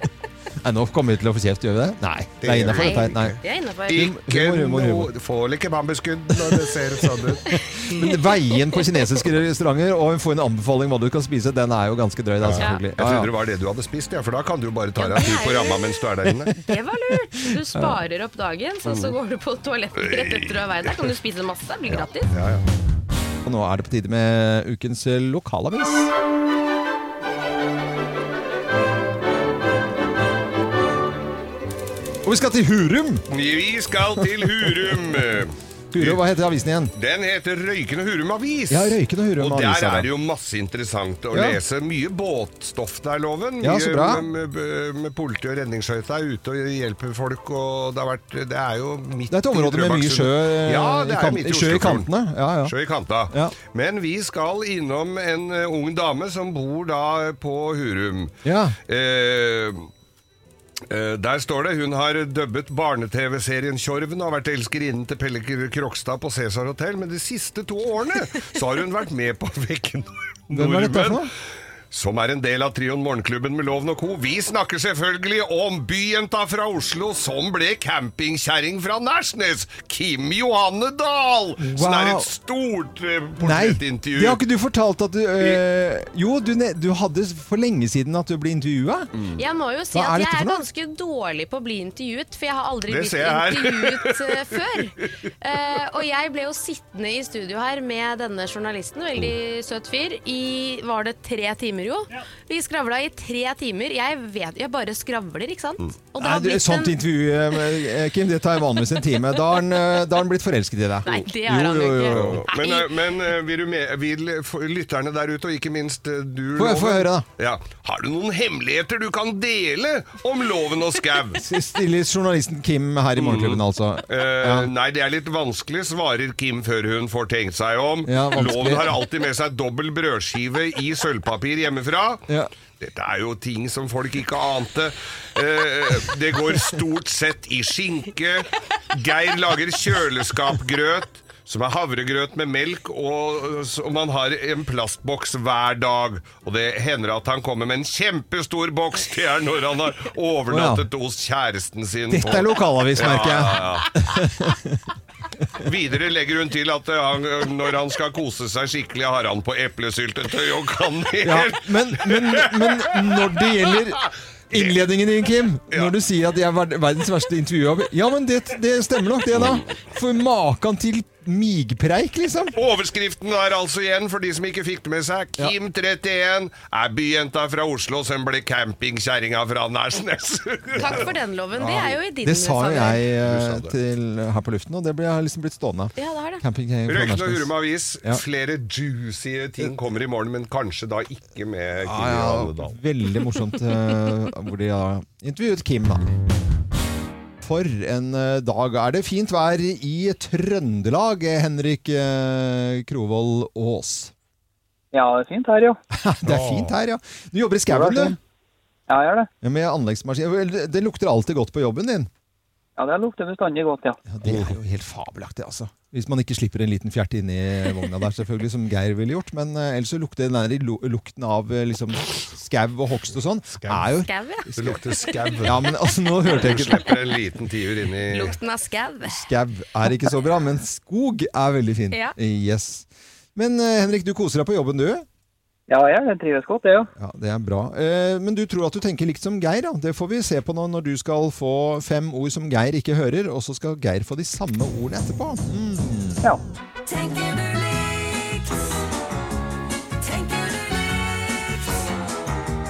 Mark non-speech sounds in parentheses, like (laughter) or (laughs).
Nei, nå kommer vi til å få kjeft, gjør vi det? Nei, det er innafor Nei, dette her. Nei. det er innafor. Ikke Humor, humor, humor. noe Du får ikke bambuskudd når det ser sånn ut. Men veien på kinesiske restauranter og få en anbefaling hva du kan spise, den er jo ganske drøy, da, selvfølgelig. Jeg Ja, ja. trodde det var det du hadde spist, ja, for da kan du jo bare ta deg en tur på ramma mens du er der inne. Det var lurt. Du sparer opp dagen, så, så går du på toalettet rett etter du har veid deg. Kan du spise masse? Det blir gratis. Ja, ja. Og nå er det på tide med ukens eh, lokalavis. Og vi skal til Hurum. Vi skal til Hurum. Hurum, Hva heter avisen igjen? Den heter Røyken og Hurum Avis. Ja, Røyken og Hurum Og der Avis, ja. er det jo masse interessant å Ja. lese. Mye båtstoff der, Loven. Ja, så bra. Mye med, med politi og redningsskøyta er ute og hjelper folk, og det har vært Det er jo midt Det er et område med mye sjø, eh, ja, det i, er kan midt i, sjø i Oslofjorden. kantene. Ja, ja. Sjø i kanta. Ja. Men vi skal innom en eh, ung dame som bor da på Hurum. Ja. Eh, eh, der står det hun har dubbet barne-TV-serien Tjorven og har vært elskerinnen til Pelle Kr- Krokstad på Cæsar Hotel, men de siste to årene så har hun vært med på å vekke Hvem er dette for nordmenn. noe? Som er en del av Trion Morgenklubben med Loven og Co. Vi snakker selvfølgelig om byjenta fra Oslo som ble campingkjerring fra Nærsnes! Kim Johanne Dahl! Sånn er Wow. et stort eh, Nei, portrettintervju. det har ikke du fortalt at du eh, Jo, du, ne- du hadde for lenge siden at du ble intervjua. Jeg må jo si Hva er at dette for jeg er noe? ganske dårlig på å bli intervjuet, for jeg har aldri Det blitt ser jeg her. (laughs) intervjuet eh, før. Eh, og jeg ble jo sittende i studio her med denne journalisten, veldig søt fyr, i var det tre timer jo? Vi skravla i tre timer. Jeg vet Jeg bare skravler, ikke sant? Og Mm. Nei, du, blitt et sånt en- intervju, eh, Kim, det tar vanligvis en time. Da har han, eh, da har han blitt forelsket i deg. Nei, det er han jo ikke. Men, Nei. eh, men eh, vil, du med, vil eh, f- lytterne der ute, og ikke minst eh, du Få- få Loven, høre da. Ja. Har du noen hemmeligheter du kan dele om Loven og (laughs) Skau? Stiller journalisten Kim her i Morgenklubben, altså. Eh, Nei, det er litt vanskelig, svarer Kim før hun får tenkt seg om. Ja, vanskelig. Loven har alltid med seg dobbel brødskive i sølvpapir hjemmefra. Ja. Dette er jo ting som folk ikke ante. Eh, det går stort sett i skinke. Geir lager kjøleskapgrøt. Som er havregrøt med melk, og, og man har en plastboks hver dag. Og det hender at han kommer med en kjempestor boks. Det er når han har overnattet hos kjæresten sin. Dette på- er lokalavis, merker jeg. Videre legger hun til at eh, han, når han skal kose seg skikkelig, har han på eplesyltetøy og kanel. Ja, men, men, men når det gjelder innledningen din, Kim Når du sier at jeg er verd- verdens verste intervjuer Ja, men det, det stemmer nok, det, da. For maken til migpreik, liksom. Overskriften er altså igjen, for de som ikke fikk det med seg, Kim 31 er byjenta fra Oslo som ble campingkjerringa fra (laughs) Nærsnes. Takk for den loven. Det er jo i din Det sa jo sammenheng. jeg eh, Du sa det. til, her på luften, og det ble, har liksom blitt stående. Ja, det har det. Camping Røyken og Hurum Avis, Ja. flere juicy ting kommer i morgen, men kanskje da ikke med Kim Ah, Ja, Johanne ja, Dahl. veldig morsomt eh, hvor de har intervjuet Kim, da. for en eh, dag. Er det fint vær i Trøndelag, eh, Henrik eh, Krovold Aas? (laughs) Ja, det er fint her, jo. Det er fint her, ja. Du jobber i skauen, Det er du? Ja, jeg gjør det. Ja, Med anleggsmaskin. Vel, Det lukter alltid godt på jobben din. Ja, det lukter bestandig godt, ja. Ja, det er jo helt fabelaktig, altså. Hvis man ikke slipper en liten fjert inni vogna der, selvfølgelig, som Geir ville gjort. Men eh, ellers så lukter den der i lu- lukten av eh, liksom, skau og hogst og sånn, er jo Skau, ja. Det lukter skau. Ja, men altså, nå hørte jeg Du ikke Eh, slipper en liten tiur inn i Lukten av skau. Skau er ikke så bra, men skog er veldig fint. Ja. Yes. Men eh, Henrik, du koser deg på jobben, du? Ja, jeg trives godt, det, jo. Ja, Det er bra. Eh, Men du tror at du tenker likt som Geir, da. Det får vi se på nå når du skal få fem ord som Geir ikke hører, og så skal Geir få de samme ordene etterpå. Mm. Ja. Tenker du likt? Tenker du likt?